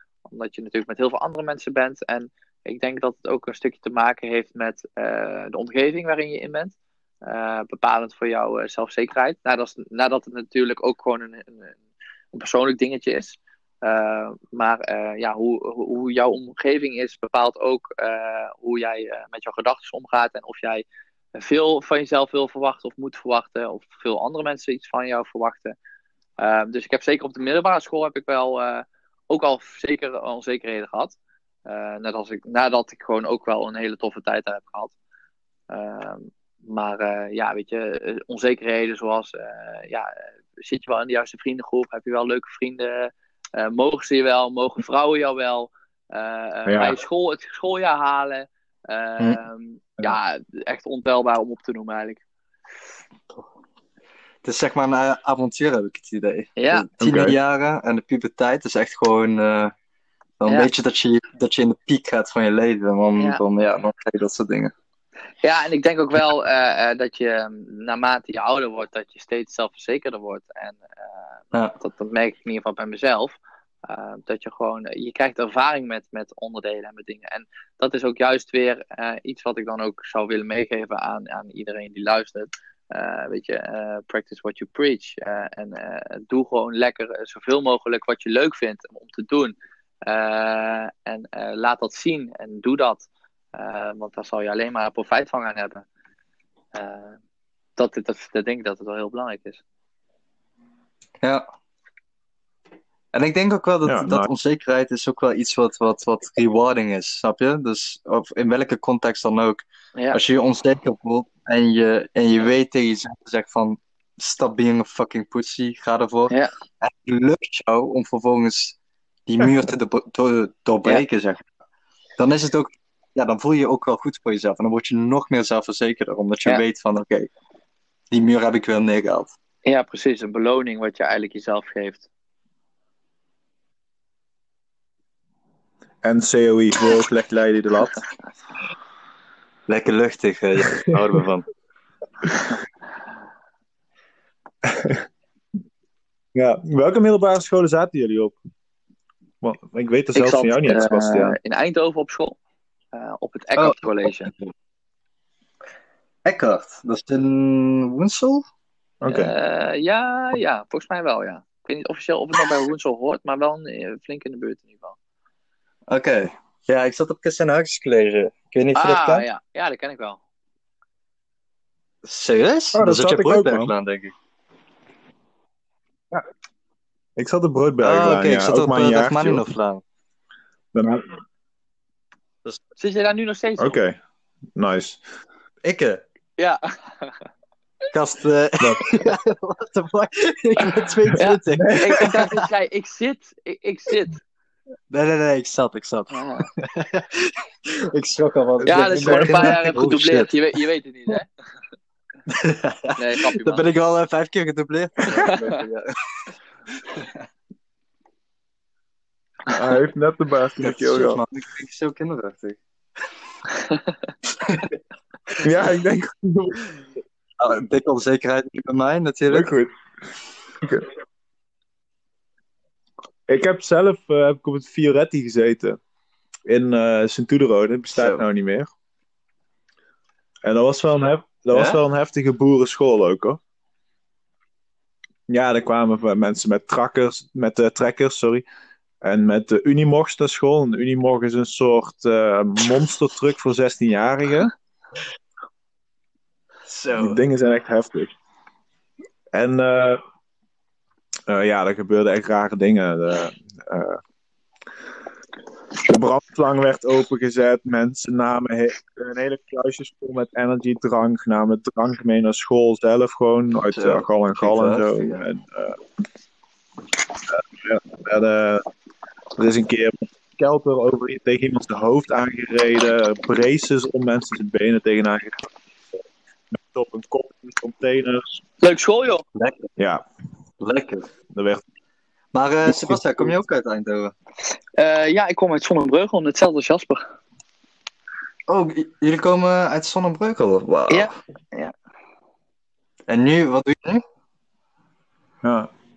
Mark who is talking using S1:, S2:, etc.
S1: Omdat je natuurlijk met heel veel andere mensen bent. En ik denk dat het ook een stukje te maken heeft met eh, de omgeving waarin je in bent. Eh, bepalend voor jouw eh, zelfzekerheid. Nadat, nadat het natuurlijk ook gewoon een, een, een persoonlijk dingetje is. Maar ja, hoe, hoe jouw omgeving is, bepaalt ook hoe jij met jouw gedachten omgaat. En of jij veel van jezelf wil verwachten of moet verwachten. Of veel andere mensen iets van jou verwachten. Ehm, dus ik heb zeker op de middelbare school heb ik wel ook al zeker onzekerheden gehad. Uh, net als ik, nadat ik gewoon ook wel een hele toffe tijd daar heb gehad. Uh, maar uh, ja, weet je, onzekerheden zoals, uh, ja, zit je wel in de juiste vriendengroep? Heb je wel leuke vrienden? Uh, mogen ze je wel? Mogen vrouwen jou wel? Ja. Ga je school, het schooljaar halen? Hm. Ja. ja, echt ontelbaar om op te noemen eigenlijk.
S2: Het is zeg maar een avontuur, heb ik het idee.
S1: Ja.
S2: De tienerjaren okay. en de puberteit is echt gewoon uh, een ja. beetje dat je, dat je in de piek gaat van je leven. Dan, ja. Dan, ja, dan krijg je dat soort dingen.
S1: Ja, en ik denk ook wel uh, uh, dat je naarmate je ouder wordt, dat je steeds zelfverzekerder wordt. En uh, ja. dat, dat, merk ik in ieder geval bij mezelf. dat je gewoon, je krijgt ervaring met, met onderdelen en met dingen. En dat is ook juist weer iets wat ik dan ook zou willen meegeven aan, aan iedereen die luistert. Weet je, practice what you preach. en doe gewoon lekker zoveel mogelijk wat je leuk vindt om te doen. en laat dat zien en doe dat. Want daar zal je alleen maar profijt van gaan hebben. Dat, dat, dat denk ik dat het wel heel belangrijk is.
S2: Ja. En ik denk ook wel dat, ja, nou... dat onzekerheid is ook wel iets wat, wat, wat rewarding is, snap je? Dus of in welke context dan ook. Ja. Als je je onzeker voelt en je, en je weet tegen jezelf zegt van stop being a fucking pussy, ga ervoor.
S1: Ja.
S2: En het lukt jou om vervolgens die muur te do do doorbreken, zeg maar. Dan is het ook ja, dan voel je je ook wel goed voor jezelf. En dan word je nog meer zelfverzekerder, omdat je ja. weet van, oké, okay, die muur heb ik wel neergehaald.
S1: Ja, precies. Een beloning wat je eigenlijk jezelf geeft.
S3: En COI, hoe hoog legt Leiden de lat?
S2: Lekker luchtig, ja, daar houden we van.
S3: ja, welke middelbare scholen zaten jullie op? Want ik weet er zelfs van jou niet,
S1: uh,
S3: Sebastian.
S1: In Eindhoven op school. Uh, op het Eckhart oh. College.
S2: Eckhart, dat is in Woensel?
S3: Oké.
S1: Okay. Uh, ja, ja, volgens mij wel, ja. Ik weet niet officieel of het nog bij Woensel hoort, maar wel een, flink in de buurt in ieder geval.
S2: Oké. Ja, ik zat op Kiss en Huis College. Ik weet niet of je dat
S1: Ah,
S2: kent.
S1: ja. ja, dat ken ik wel.
S2: Serieus?
S3: Oh, dat zat
S2: je
S3: ik ook,
S2: Broodberg
S3: man.
S2: aan, denk ik.
S3: Ik zat op Broodberg
S2: Ah, oké.
S3: ja.
S2: ik zat
S3: ook
S2: op
S3: maar
S2: uh, de
S3: hoor.
S2: Rachmaninov-laan.
S3: Daarna-
S1: Zit je daar nu nog steeds
S3: Oké,
S1: op?
S3: nice.
S2: Ik, eh,
S1: Ja.
S2: gast, eh, what the fuck? ik ben 22.
S1: ik, ik dacht dat zei, ik zit. Ik, ik zit.
S2: Nee, nee, nee, ik zat, ik zat.
S1: Ja,
S2: ik schrok al van.
S1: ja dat is gewoon een paar jaar heb
S2: Oh,
S1: gedoubleerd.
S2: shit.
S1: Je weet, je weet het niet, hè? Nee, grapje,
S2: Dan
S1: man.
S2: ben ik al eh, vijf keer gedoubleerd. Ja.
S3: Hij heeft net de baas in de keel
S2: Shit,
S3: gehad.
S2: man, ik ben zo kinderachtig.
S3: Ja, ik denk
S2: Ah, dikke onzekerheid bij mij, natuurlijk.
S3: goed. Oké. Ik heb zelf eh, heb ik op het Fioretti gezeten. In eh Sint-Oederode. Dat bestaat
S2: Zo.
S3: nou niet meer. En dat was wel een, hef- dat
S2: Ja?
S3: was wel een heftige boerenschool ook hoor. Ja, daar kwamen mensen met trakkers, met eh, trekkers, sorry. En met de Unimogs naar school. En de Unimog is een soort eh monstertruck voor 16-jarigen.
S2: Zo.
S3: Die dingen zijn echt heftig. En eh, ja, er gebeurden echt rare dingen. De, eh, de brandslang werd opengezet. Mensen namen he- een hele kluisjes vol met energiedrank. Namen drank mee naar school zelf gewoon. Uit eh, gal en gal en zo. En, er is een keer een kelter over tegen iemand zijn hoofd aangereden. Braces om mensen zijn benen tegenaan gegaan. Met op een kop in containers.
S1: Leuk school, joh.
S2: Lekker.
S3: Ja,
S2: Lekker.
S3: er werd
S2: Maar eh Sebastian, kom je ook uit Eindhoven?
S1: Eh, ja, ik kom uit Zonnebreugel, hetzelfde als Jasper.
S2: Oh, jullie komen uit Zonnebreugel? Wauw.
S1: Ja, ja.
S2: En nu, wat doe je nu?
S3: ja.